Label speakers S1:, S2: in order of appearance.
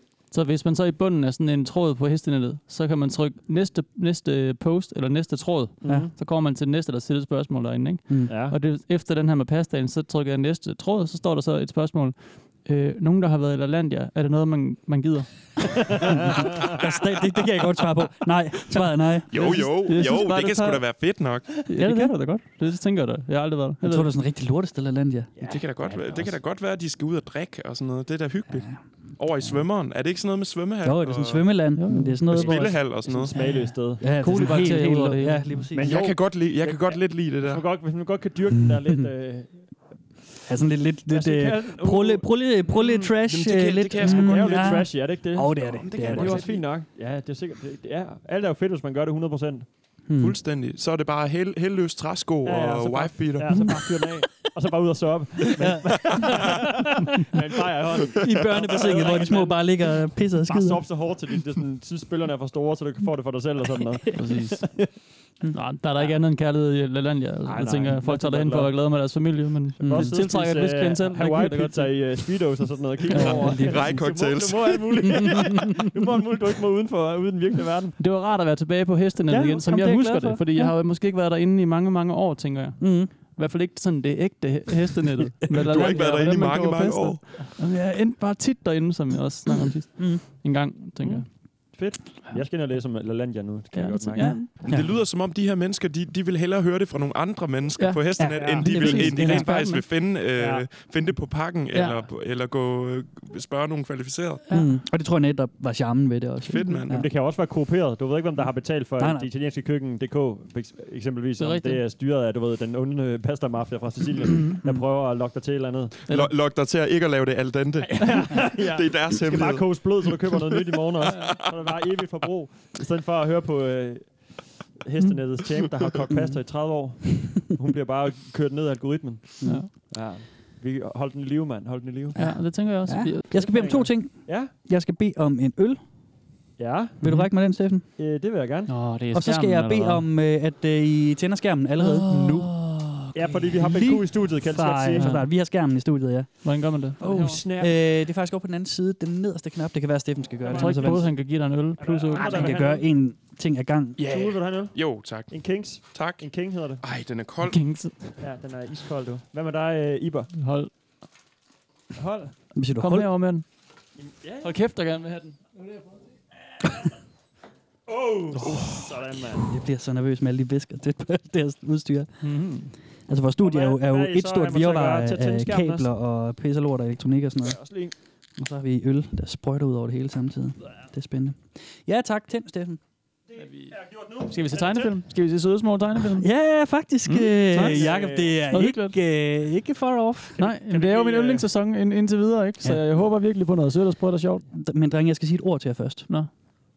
S1: Så hvis man så i bunden af sådan en tråd på hestenettet, så kan man trykke næste, næste post, eller næste tråd,
S2: Ja.
S3: Mhm.
S1: så kommer man til næste, der stiller et spørgsmål derinde, ikke?
S2: Mm.
S3: Ja.
S1: Og det, efter den her med pastaen, så trykker jeg næste tråd, så står der så et spørgsmål. Øh, nogen, der har været i LaLandia, er det noget, man, man gider?
S2: Der er sta- det, det kan jeg godt svare på. Nej, svaret er nej.
S4: Jo,
S1: Jeg synes-
S4: jo,
S1: jeg synes
S4: jo, det
S1: bare, det
S4: kan sgu
S1: tager-
S4: da være fedt nok.
S1: Ja, det kan du da godt. Det, det tænker jeg da. Jeg har aldrig været der.
S2: Jeg tror, det er sådan en rigtig lortestil af land, ja.
S4: Det kan da godt,
S3: Ja,
S4: være,
S3: det
S4: det kan da godt være, at de skal ud og drikke og sådan noget. Det er da hyggeligt. Over i svømmeren. Er det ikke sådan noget med svømmehal?
S2: Jo, det er sådan
S4: og
S2: et svømmeland.
S1: Jo.
S2: men Det er sådan
S4: og
S2: noget, hvor...
S4: Spillehal og sådan
S3: Sådan et
S4: noget.
S3: smagløst sted.
S2: Ja, det er sådan helt,
S1: Kolibakterier
S2: helt,
S1: ud over det hele.
S2: Ja, lige præcis.
S3: Men
S2: Men
S4: Jeg kan godt lide, jeg kan godt lidt lide det
S3: Hvis
S4: der.
S3: man, godt, hvis man godt kan dyrke den der lidt... Øh,
S2: er sådan lidt, lidt, lidt
S3: altså,
S2: øh,
S3: det kan- uh,
S2: prulle, prulle, prulle
S4: Jamen,
S2: trash.
S4: det kan-
S2: øh,
S4: det
S2: lidt,
S4: kan jeg sgu
S2: mm,
S3: Det er jo lidt
S2: ja.
S3: trashy, er det ikke det?
S2: Åh, det er det.
S4: Jamen,
S2: Det
S4: det kan
S2: er
S4: jeg
S2: det.
S3: Det er
S4: godt
S3: jo også fint nok. Ja, det er sikkert. Det, det er, alt er jo fedt, hvis man gør det 100 procent.
S2: Mm.
S4: Fuldstændig. Så er det bare hel, helløs træsko
S3: Ja, ja,
S4: og
S3: så bare-
S4: wife-beater.
S3: Ja, så bare fyr den af. og så bare ud og sove op. Men, med en fejr i hånden.
S2: I børnebassinet, hvor de små bare ligger og pisser og
S3: Bare
S2: skider.
S3: sop så hårdt til det. det er sådan, synes, spillerne er for store, så du kan få det for dig selv og sådan noget.
S1: Præcis. Nå, der er der ikke andet end kærlighed i LaLandia. Altså.
S3: Nej,
S1: jeg
S3: nej.
S1: tænker, at folk tager derhen for at være glade med deres familie, men
S2: Mm.
S1: det tiltrækker et vist klientel. Jeg
S3: øh, Hawaii
S1: kan det godt
S3: pizza i uh, Speedos og sådan noget. Kig
S2: Ja,
S3: over.
S2: lige
S4: præcis. Rejcocktails.
S3: Du må, du må alt muligt. du må alt muligt, du ikke må uden for uden den virkelige verden.
S1: Det var rart at være tilbage på hesten
S2: Ja,
S1: ja, igen, som
S2: jamen, det er
S1: jeg
S2: jeg
S1: husker
S2: glad for.
S1: det, fordi
S2: Ja.
S1: jeg har jo måske ikke været derinde i mange, mange år, tænker jeg.
S2: Mm.
S1: I hvert fald ikke sådan det ægte he- hestenettet.
S4: Du har ikke været derinde i mange, mange år.
S1: Jeg endte bare tit derinde, som jeg også snakkede om sidst.
S2: Mm.
S1: En gang, tænker jeg.
S3: Fedt. Jeg skal ind og læse om LaLandia nu. Det kan
S1: Ja,
S3: jeg godt
S1: det-
S3: mærke.
S1: ja.
S4: Ja. Det lyder som om, de her mennesker, de, de vil hellere høre det fra nogle andre mennesker
S1: Ja.
S4: ja. på hestenet,
S2: Ja,
S4: ja,
S2: ja.
S4: ja. end de,
S1: Det er
S4: vil,
S1: præcis.
S4: end
S1: Det
S4: de
S1: er
S4: rent faktisk
S1: eksperten.
S4: vil finde, øh,
S2: Ja.
S4: ja. finde det på pakken, ja. eller, eller gå, øh, spørge nogen kvalificeret.
S1: Ja.
S2: Mm. Og det tror jeg netop var charmen ved det også.
S4: Fedt, mand.
S2: Ja.
S3: Jamen, det kan jo også være kopieret. Du ved ikke, hvem der har betalt for
S2: Nej,
S3: nej,
S2: nej.
S3: nej. det italienske køkken.dk, eks- eksempelvis.
S1: Det er
S3: Det er,
S1: rigtigt.
S3: det er styret af, du ved, den onde øh, pasta-mafia fra
S4: Mhm.
S3: Sicilien, der prøver at lokke dig til et eller andet.
S1: Eller-
S4: Lo- Lok dig til at ikke at lave det al dente.
S3: ja.
S4: Det er deres
S3: Du skal bare
S4: hemmelighed.
S3: koges blod, så du køber noget nyt i morgen også. Så er det bare evigt forbrug. I stedet for at høre på øh, hestenettets champ, der har kogt pasta i 30 år. Hun bliver bare kørt ned af algoritmen.
S1: Ja.
S3: Ja. Vi hold den i live, mand. Hold den i live.
S1: ja, det tænker jeg også. Ja.
S2: Ja. Jeg skal bede om to ting.
S3: Ja.
S2: Jeg skal bede om en øl.
S3: Ja,
S2: Vil du række med den, Steffen?
S3: Mhm. øh, det vil jeg gerne.
S1: Nå, det er
S2: Og så skal
S1: Mm. skærmen,
S2: jeg bede
S1: eller hvad?
S2: om, øh, at øh, I tænder skærmen allerede
S1: Åh,
S2: nu.
S3: Ja, fordi vi har
S2: Lige
S3: BQ i studiet, kan jeg lige så
S2: Fra,
S3: godt sige.
S2: fra start. Vi har skærmen i studiet, ja.
S1: Hvordan gør man det?
S2: Oh, snap. Øh, det er faktisk over på den anden side. Den nederste knap. Det kan være, at Steffen skal gøre
S1: Jeg
S2: det.
S1: tror ikke,
S2: Han er så
S1: både han kan give dig en øl plus øl.
S2: vant- han kan gøre en ting ad gang.
S3: Yeah. Tue, vil du have en øl?
S4: Jo, tak.
S3: En Kings?
S4: Tak.
S3: En King hedder det.
S4: Ej, den er kold.
S1: Kings.
S3: Ja, den er iskold, du. Hvad med dig, øh, Iber?
S1: Hold.
S3: Hold.
S2: Hvad siger du?
S1: Kom
S2: Hold-
S1: herover med den.
S3: Ja.
S1: Hold kæft, jeg gerne vil have den.
S3: Sådan, mand.
S2: Jeg bliver så nervøs med alle de væsker tæt på alt det her udstyr.
S1: Mm-hmm.
S2: Altså, vores studie er jo, er jo
S3: hvad er I
S2: et
S3: så?
S2: stort
S3: Han må så
S2: virvar
S3: gøre til at tænde
S2: af
S3: skærmen
S2: kabler og pisselort og elektronik og sådan noget.
S3: Ja, også lige en.
S2: Og så har vi øl, der sprøjter ud over det hele samtidig. Det er spændende. Ja, tak. Tænd, Steffen.
S1: Skal vi se tegnefilm? Skal vi se søde små tegnefilm?
S2: Ja, ja, faktisk. Mm,
S1: tak.
S2: øh, Jakob, det er
S1: Nå, hyggeligt.
S2: ikke, øh, ikke far off.
S1: Nej, men det er jo min yndlingssæson ind, indtil videre, ikke? Så
S2: Ja.
S1: jeg håber virkelig på noget sødt og sprødt og sjovt.
S2: Men drenge, jeg skal sige et ord til jer først.
S1: Nå.